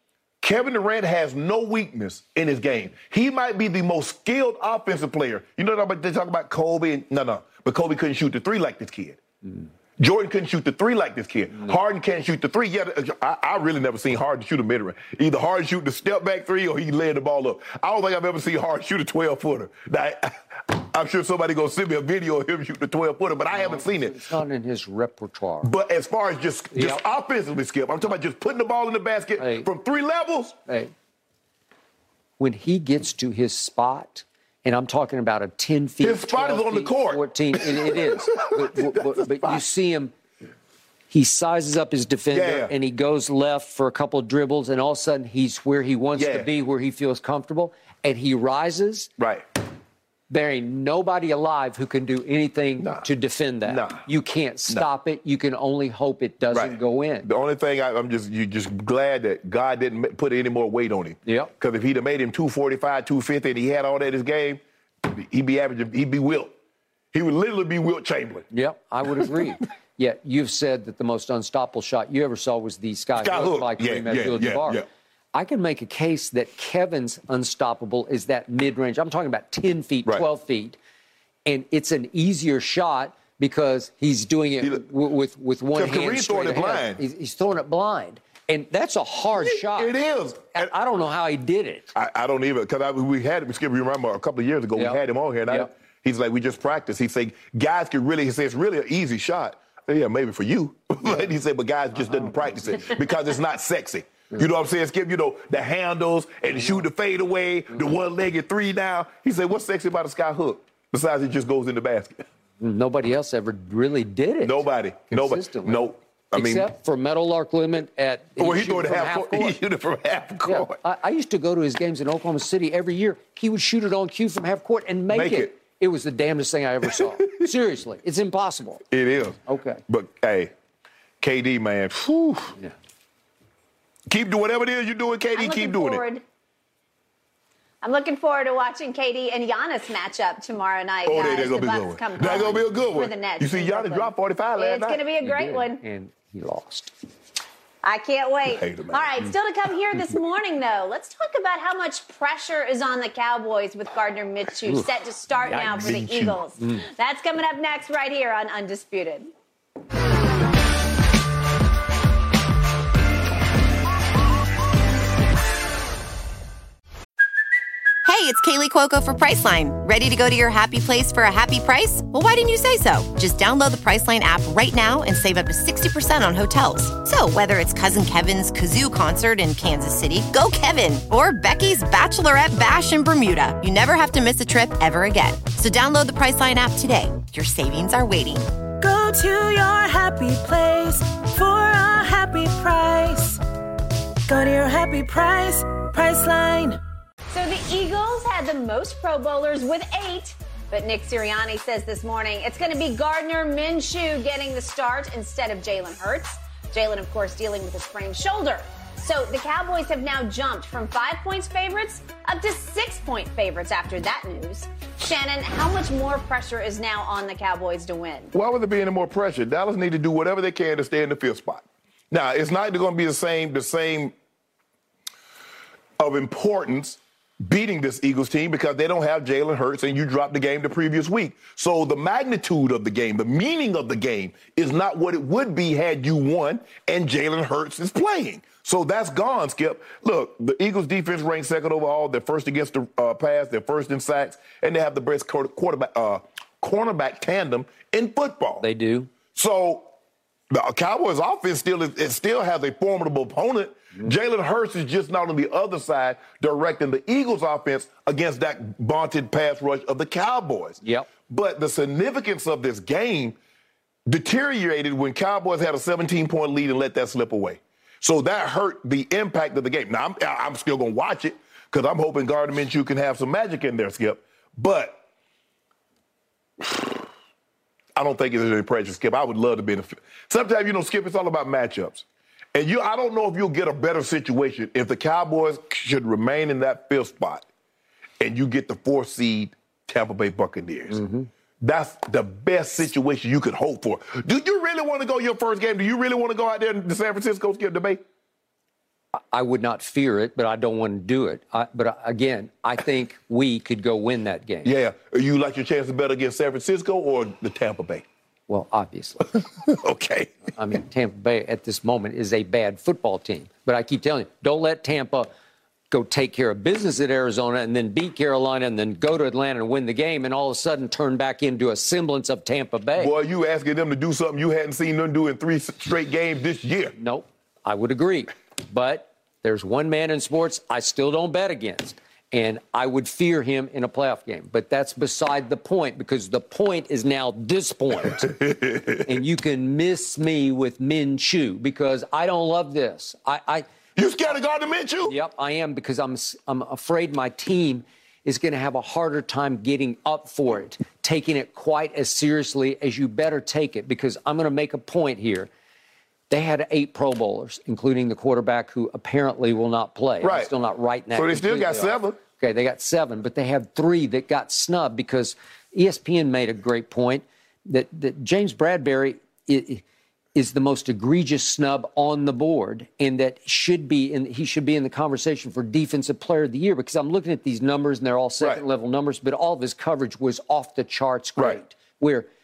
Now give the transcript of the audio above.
Kevin Durant has no weakness in his game. He might be the most skilled offensive player. You know what they talk about Kobe and no, no, but Kobe couldn't shoot the three like this kid. Mm. Jordan couldn't shoot the three like this kid. Mm. Harden can't shoot the three. Yeah, I, I really never seen Harden shoot a mid range. Either Harden shoot the step back three or he laid the ball up. I don't think I've ever seen Harden shoot a 12 footer. Now, I'm sure somebody gonna send me a video of him shoot the 12 footer, but I haven't seen it. It's not in his repertoire. But as far as just just Yep. offensively, Skip, I'm talking about just putting the ball in the basket Hey. from three levels. Hey, when he gets to his spot, and I'm talking about a 10 feet, His spot is 12 on the court. 14, and it is. But, but- but- but you see him, he sizes up his defender Yeah. and he goes left for a couple of dribbles, and all of a sudden he's where he wants Yeah. to be, where he feels comfortable, and he rises. Right. There ain't nobody alive who can do anything Nah. to defend that. Nah. You can't stop it. You can only hope it doesn't Right. go in. The only thing I, I'm just you just glad that God didn't put any more weight on him. Yep. Because if he'd have made him 245, 250, and he had all that in his game, he'd be averaging. He'd be Wilt. He would literally be Wilt Chamberlain. Yep, I would agree. Yet you've said that the most unstoppable shot you ever saw was the sky, Sky hook Yeah, Kareem yeah, Abdul-Jabbar. yeah, yeah. I can make a case that Kevin's unstoppable is that mid-range. I'm talking about 10 feet, Right. 12 feet, and it's an easier shot because he's doing it He- w- with with one hand Kareem's throwing it blind. He's, he's throwing it blind, and that's a hard shot. It is. And I don't know how he did it. I, I don't either. because we had him. Skip, you remember a couple of years ago Yep. we had him on here, and I, he's like, we just practiced. He said guys can really. He said it's really an easy shot. Yeah, maybe for you. but he said, but guys just didn't practice it because it's not sexy. You know what I'm saying, Skip? You know the handles and shoot the fade away, the mm-hmm. one-legged three now. He said, what's sexy about a sky hook? Besides, it just goes in the basket. Mm, nobody else ever really did it. Nobody, nobody, no. I mean, Except for Meadowlark Lemon at well, he threw it from half, court. He shoot it from half Yeah, court. I, I used to go to his games in Oklahoma City every year. He would shoot it on cue from half court and make, Make it. it. It was the damnedest thing I ever saw. Seriously, it's impossible. It is. Okay. But hey, KD, man, whew. Yeah. Keep doing whatever it is you're doing, KD. Keep doing forward. it. I'm looking forward to watching KD and Giannis match up tomorrow night. Oh, guys. that's gonna The be a Bucks good one. come That's gonna be a good one. for one. the Nets You see in Giannis Brooklyn. drop 45 last It's night. going to be a great one. And he lost. I can't wait. hate him, All still to come here this morning, though. Let's talk about how much pressure is on the Cowboys with Gardner Minshew set to start now for the Minshew. Eagles. Mm. That's coming up next, right here on Undisputed. It's Kaley Cuoco for Priceline. Ready to go to your happy place for a happy price? Well, why didn't you say so? Just download the Priceline app right now and save up to 60% on hotels. So, whether it's Cousin Kevin's Kazoo concert in Kansas City, go Kevin, or Becky's Bachelorette Bash in Bermuda, you never have to miss a trip ever again. So, download the Priceline app today. Your savings are waiting. Go to your happy place for a happy price. Go to your happy price, Priceline. So the Eagles had the most Pro Bowlers with eight. But Nick Sirianni says this morning it's going to be Gardner Minshew getting the start instead of Jalen Hurts. Jalen, of course, dealing with a sprained shoulder. So the Cowboys have now jumped from five points favorites up to six point favorites after that news. Shannon, how much more pressure is now on the Cowboys to win? Why would there be any more pressure? Dallas need to do whatever they can to stay in the fifth spot. Now, it's not going to be the same, the same of importance beating this Eagles team because they don't have Jalen Hurts and you dropped the game the previous week. So the magnitude of the game, the meaning of the game is not what it would be had you won and Jalen Hurts is playing. So that's gone, Skip. Look, the Eagles defense ranked second overall. They're first against the uh, pass. They're first in sacks, and they have the best quarterback, uh, cornerback tandem in football. They do. So the Cowboys offense still is, it still has a formidable opponent. Mm-hmm. Jalen Hurts is just not on the other side directing the Eagles offense against that vaunted pass rush of the Cowboys. Yep. But the significance of this game deteriorated when Cowboys had a 17 point lead and let that slip away. So that hurt the impact of the game. Now I'm, I'm still gonna watch it because I'm hoping Gardner Minshew can have some magic in there, Skip. But I don't think there's any pressure, Skip. I would love to be in a. Sometimes you know, Skip, it's all about matchups. And you, I don't know if you'll get a better situation if the Cowboys should remain in that fifth spot, and you get the fourth seed Tampa Bay Buccaneers. Mm-hmm. That's the best situation you could hope for. Do you really want to go your first game? Do you really want to go out there to San Francisco skip Bay? I would not fear it, but I don't want to do it. I, but again, I think we could go win that game. Yeah. You like your chances better against San Francisco or the Tampa Bay? Well, obviously. okay. I mean, Tampa Bay at this moment is a bad football team. But I keep telling you, don't let Tampa go take care of business at Arizona and then beat Carolina and then go to Atlanta and win the game and all of a sudden turn back into a semblance of Tampa Bay. Boy, you asking them to do something you hadn't seen them do in three straight games this year. Nope. I would agree. But there's one man in sports I still don't bet against and I would fear him in a playoff game. But that's beside the point because the point is now this point. and you can miss me with Minshew because I don't love this. I, I you scared of Gardner Minshew? Yep, I am because I'm I'm afraid my team is going to have a harder time getting up for it, taking it quite as seriously as you better take it because I'm going to make a point here. They had eight Pro Bowlers, including the quarterback who apparently will not play. Right. I'm still not right now. So they still got off. seven. Okay, they got seven, but they have three that got snubbed because ESPN made a great point that, that James Bradberry is, is the most egregious snub on the board, and that should be in he should be in the conversation for defensive player of the year because I'm looking at these numbers and they're all second right. level numbers, but all of his coverage was off the charts great. Right. Where